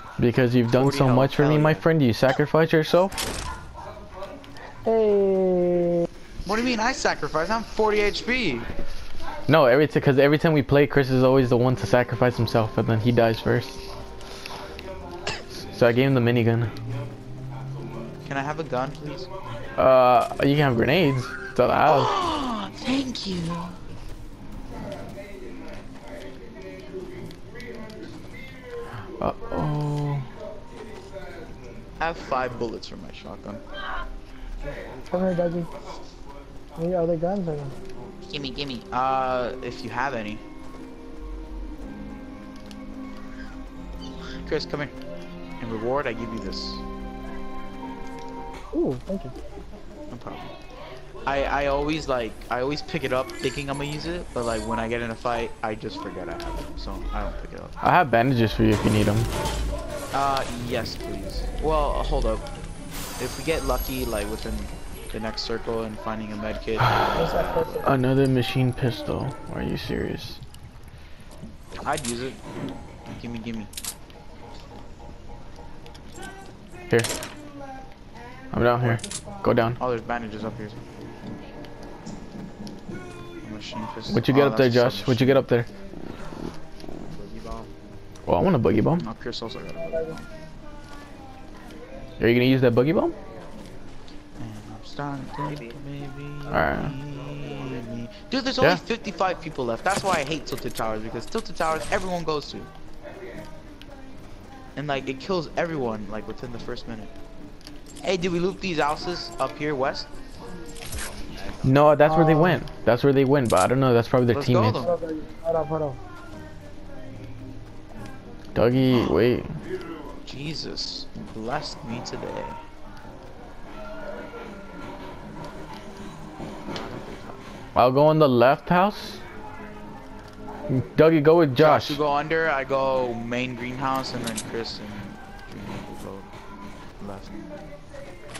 Because you've done so much for me, my yeah. friend. You sacrificed yourself. hey. What do you mean I sacrificed? I'm 40 HP. No, every because every time we play, Chris is always the one to sacrifice himself, and then he dies first. So I gave him the minigun. Can I have a gun, please? Uh, you can have grenades. It's all I. Oh, thank you. Uh oh. I have five bullets for my shotgun. Come here, Dougie. Any other guns or no? Gimme, gimme. Uh, if you have any. Chris, come here. In reward, I give you this. Ooh, thank you. No problem. I I always like I always pick it up thinking I'm gonna use it, but like when I get in a fight, I just forget I have it, so I don't pick it up. I have bandages for you if you need them. Uh, yes, please. Well, hold up. If we get lucky, like within the next circle and finding a med kit, What's that person? Another machine pistol. Are you serious? I'd use it. Gimme, gimme. Here. I'm down here. Go down. Oh, there's bandages up here. What you get Oh, up there, Josh? What you get up there? Bomb. Well, I want a boogie bomb. Chris also got it. Are you gonna use that boogie bomb? Maybe. Alright. Dude, there's only Yeah. 55 people left. That's why I hate Tilted Towers because Tilted Towers everyone goes to. And like it kills everyone like within the first minute. Hey, did we loop these houses up here west? No, that's where they Uh, went. That's where they went, but I don't know. That's probably their Let's teammates. then. Hold up, hold up, hold up. Dougie, wait. Jesus blessed me today. I'll go in the left house. Dougie, go with Josh. Josh, you go under, I go main greenhouse, and then Chris and Junior go left.